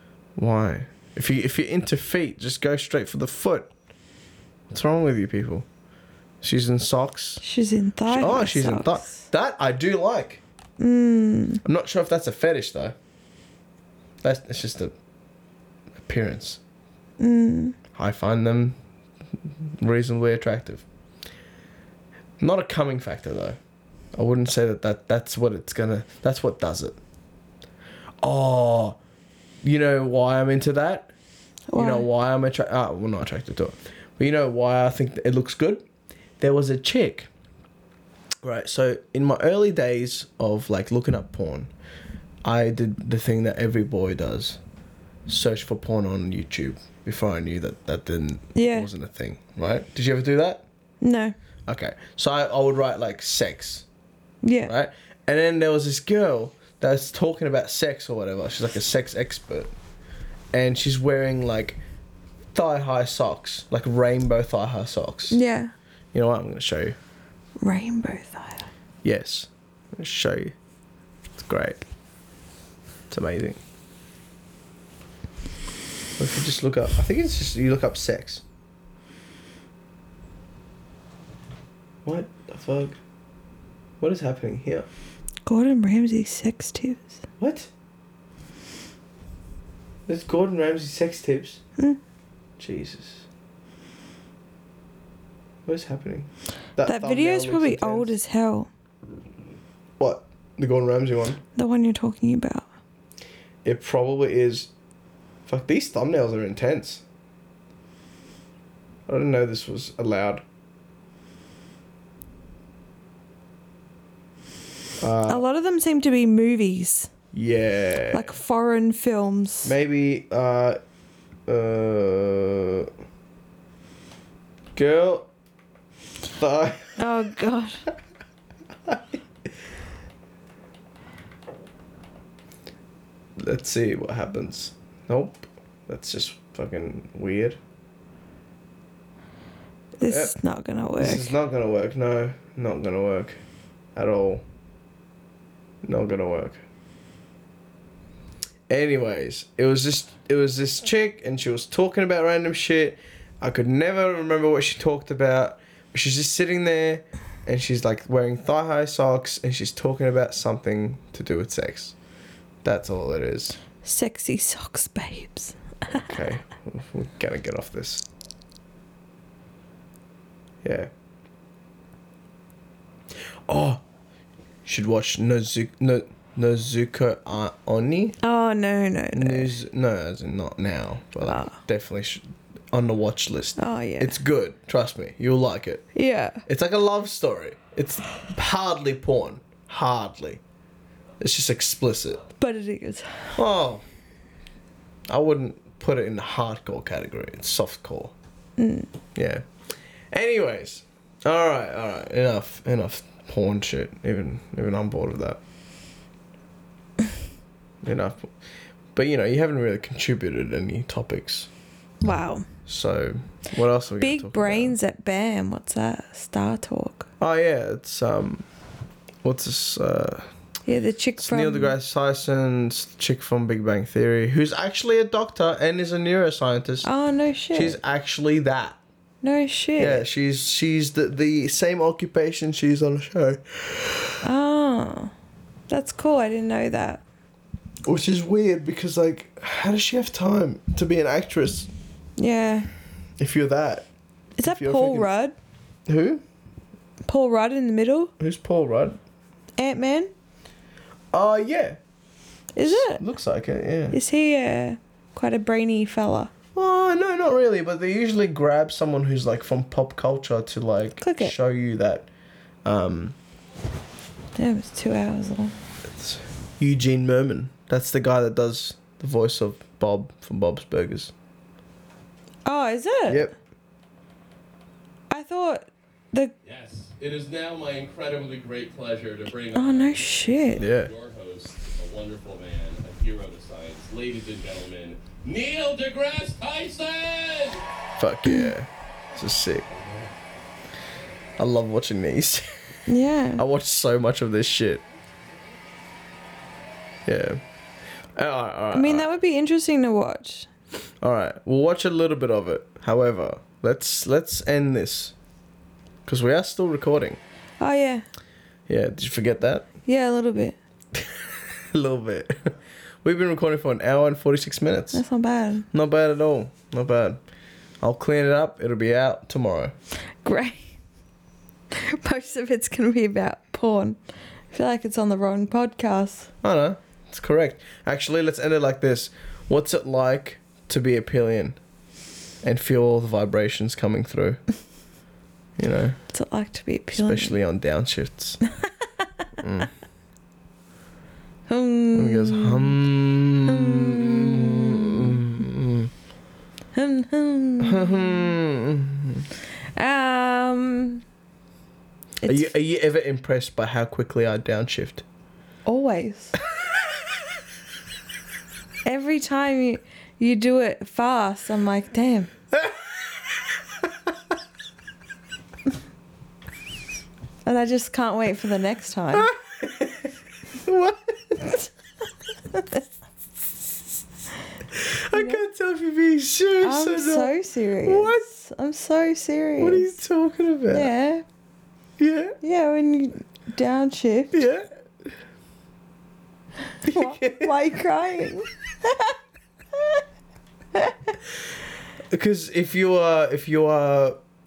Why? If you if you're into feet, just go straight for the foot. What's wrong with you people? She's in socks. she's in thigh. oh, high she's in thigh. socks. That I do like. Mm. I'm not sure if that's a fetish though. That's it's just a appearance. Mm. I find them reasonably attractive. Not a coming factor though. I wouldn't say that, that that's what it's gonna. That's what does it. Oh, you know why I'm into that. Why? You know why I'm attracted. Uh, well, not attracted to it, but you know why I think it looks good. There was a chick. Right, so in my early days of like looking up porn, I did the thing that every boy does: search for porn on YouTube. Before I knew that that didn't Yeah. wasn't a thing, right? Did you ever do that? No. Okay, so I, I would write like sex, Yeah. right? And then there was this girl that's talking about sex or whatever. She's like a sex expert, and she's wearing like thigh high socks, like rainbow thigh high socks. Yeah. You know what? I'm gonna show you. Rainbow thigh. Yes. I'm gonna show you. It's great. It's amazing. Or if you just look up I think it's just you look up sex. What the fuck? What is happening here? Gordon Ramsay sex tips. What? There's Gordon Ramsay sex tips. Hmm? Jesus. What is happening? That thumbnail video is looks probably intense. old as hell. What? The Gordon Ramsay one? The one you're talking about. It probably is. Fuck, these thumbnails are intense. I didn't know this was allowed. a lot of them seem to be movies, Yeah. like foreign films. Maybe, uh. Uh. Girl. Thigh. Oh god. Let's see what happens. Nope. That's just fucking weird. This Yep. is not gonna work. This is not gonna work. No, not gonna work. At all. Not gonna work. Anyways, it was just it was this chick and she was talking about random shit. I could never remember what she talked about. She's just sitting there and she's like wearing thigh high socks and she's talking about something to do with sex. That's all it is. Sexy socks, babes. Okay, we're gonna get off this. Yeah. Oh, should watch Nozuko no, Nozuko uh, Oni. Oh no no no. News, no, as in not now, but Ah. definitely should, on the watch list. Oh yeah. It's good. Trust me, you'll like it. yeah. It's like a love story. It's hardly porn. Hardly. It's just explicit. But it is. Oh, I wouldn't put it in the hardcore category. It's softcore. Mm. Yeah. Anyways, all right, all right. Enough, enough porn shit. Even, even I'm bored of that. enough. But you know, you haven't really contributed any topics. Wow. So, what else? Are we gonna Big talk brains at BAM. What's that? Star Talk. About? Oh yeah, it's um, what's this? Uh, Yeah, the chick It's from Neil deGrasse Tyson's chick from Big Bang Theory, who's actually a doctor and is a neuroscientist. Oh no shit. She's actually that. no shit. Yeah, she's she's the the same occupation she's on the show, Oh. That's cool. I didn't know that. which is weird because like, how does she have time to be an actress Yeah. if you're that? Is that you're Paul thinking- Rudd? Who? Paul Rudd in the middle? Who's Paul Rudd? Ant Man? Oh yeah, Is it? looks like it. Yeah. Is he uh, quite a brainy fella? Oh no, not really. But they usually grab someone who's like from pop culture to like Click it. show you that. Um, Damn, it's two hours long. it's- Eugene Merman. That's the guy that does the voice of Bob from Bob's Burgers. Oh, is it? Yep. I thought the. Yes, it is now my incredibly great pleasure to bring Oh, on no shit. Yeah. your host, a wonderful man, a hero to science, ladies and gentlemen, Neil deGrasse Tyson! Fuck yeah. This is sick. I love watching these. I Yeah. watch so much of this shit. Yeah. Alright, alright. I mean, that would be interesting to watch. All right, we'll watch a little bit of it. However, let's let's end this because we are still recording. Oh, yeah. Yeah, did you forget that? Yeah, a little bit. a little bit. We've been recording for an hour and forty six minutes. That's not bad. Not bad at all. Not bad. I'll clean it up. It'll be out tomorrow. Great. Most of it's going to be about porn. I feel like it's on the wrong podcast. I know. It's correct. Actually, let's end it like this. What's it like to be a pillion and feel all the vibrations coming through? You know, What's it like to be appealing? especially on downshifts. Hmm. And he goes, "Hmm." hum. Hmm, hmm. um, Are it's you, are you ever impressed by how quickly I downshift? always. Every time you, you do it fast, I'm like, damn. and I just can't wait for the next time. What? I can't tell if you're being serious I'm or not. so serious. What? I'm so serious. What are you talking about? Yeah. Yeah. Yeah, when you downshift. Yeah. Why, why are you crying? Because if you are if you are